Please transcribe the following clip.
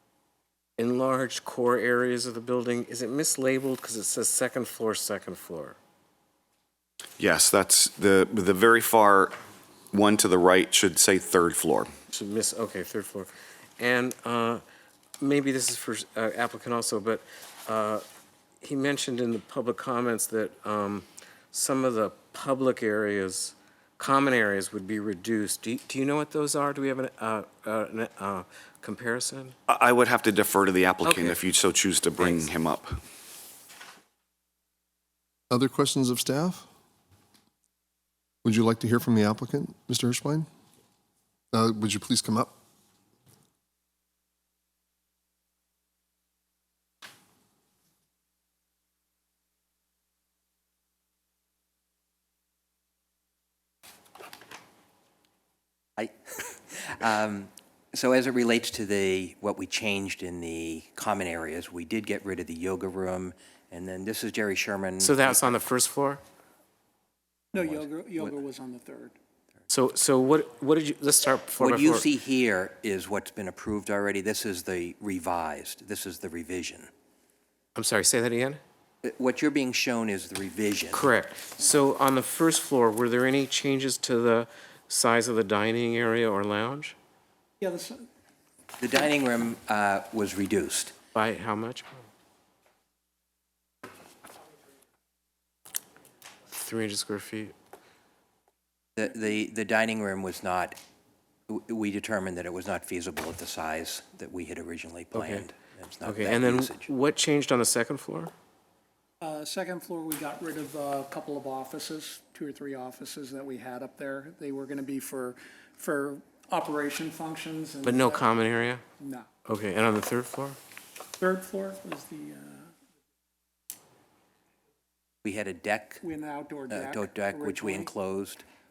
enlarged core areas of the building, is it mislabeled because it says second floor, second floor? Yes, that's the, the very far one to the right should say third floor. Should miss, okay, third floor. And uh, maybe this is for uh, applicant also, but uh, he mentioned in the public comments that um, some of the public areas, common areas would be reduced. Do you- do you know what those are? Do we have an, uh, uh, an, uh, comparison? I I would have to defer to the applicant Okay. if you so choose to bring Thanks. him up. Other questions of staff? Would you like to hear from the applicant, Mr. Hirschbein? Uh, Would you please come up? I, um, so as it relates to the, what we changed in the common areas, we did get rid of the yoga room, and then this is Jerry Sherman. So that's on the first floor? No, yoga, yoga was on the third. So, so what, what did you, let's start floor by What you floor. see here is what's been approved already. This is the revised, this is the revision. I'm sorry, say that again? Uh, What you're being shown is the revision. Correct. So on the first floor, were there any changes to the size of the dining area or lounge? Yeah, this, The dining room uh, was reduced. By how much? 300 square feet. The, the, the dining room was not, w- we determined that it was not feasible at the size that we had originally planned. It's not Okay, that and then usage. what changed on the second floor? uh, second floor, we got rid of a couple of offices, two or three offices that we had up there. They were gonna be for, for operation functions and. But no common area? No. Okay, and on the third floor? Third floor was the, uh, We had a deck we had an outdoor uh, deck. goat deck, which we originally. enclosed.